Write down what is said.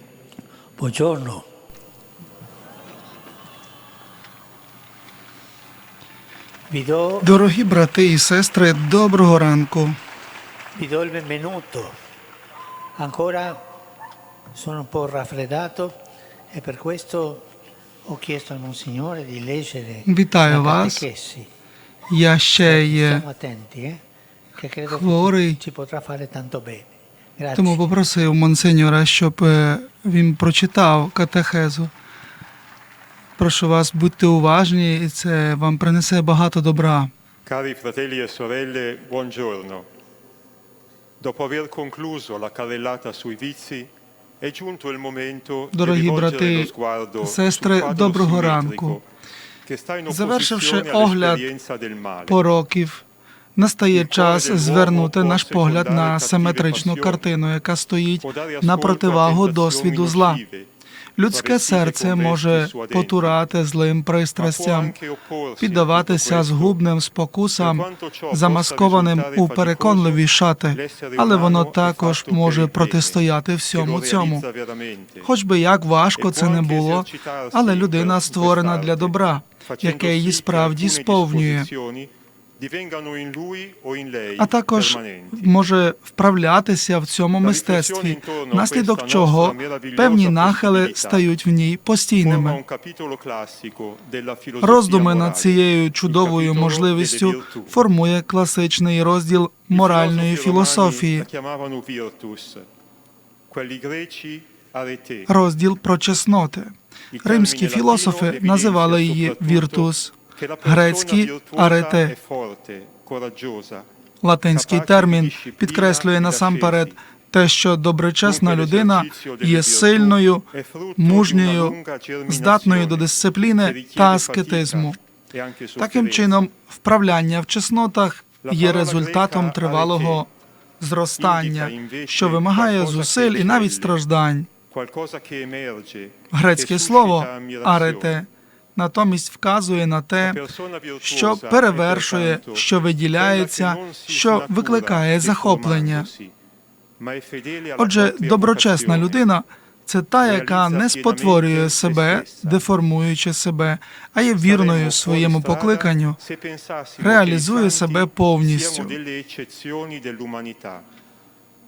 buongiorno. Дорогі брати і сестри, доброго ранку. Vi do il benvenuto. Ancora sono un po' raffreddato e per questo ho chiesto al Monsignore di leggere Вітаю вас. Я ще є хворий. Ci potrà fare tanto bene. Grazie. тому попросив монсеньора, щоб е, він прочитав катехезу. Прошу вас, будьте уважні, і це вам принесе багато добра. Cari fratelli e sorelle, buongiorno. Dopo aver concluso la carrellata sui vizi, è giunto il momento di Дорогі rivolgere брати, lo sguardo сестри, sul quadro доброго simmetrico ранку. che sta in Завершивши opposizione огляд all'esperienza del male. пороків, настає час звернути наш погляд на симетричну картину, яка стоїть на противагу досвіду зла. Людське серце може потурати злим пристрастям, піддаватися згубним спокусам, замаскованим у переконливі шати, але воно також може протистояти всьому цьому. Хоч би як важко це не було, але людина створена для добра, яке її справді сповнює, а також може вправлятися в цьому мистецтві, наслідок чого певні нахили стають в ній постійними. Роздуми над цією чудовою можливістю формує класичний розділ моральної філософії, розділ про чесноти. Римські філософи називали її віртус, грецькі арете. Латинський термін підкреслює насамперед те, що доброчесна людина є сильною, мужньою, здатною до дисципліни та аскетизму. Таким чином, вправляння в чеснотах є результатом тривалого зростання, що вимагає зусиль і навіть страждань. Грецьке слово арете натомість вказує на те, що перевершує, що виділяється, що викликає захоплення. Отже, доброчесна людина це та, яка не спотворює себе, деформуючи себе, а є вірною своєму покликанню, реалізує себе повністю.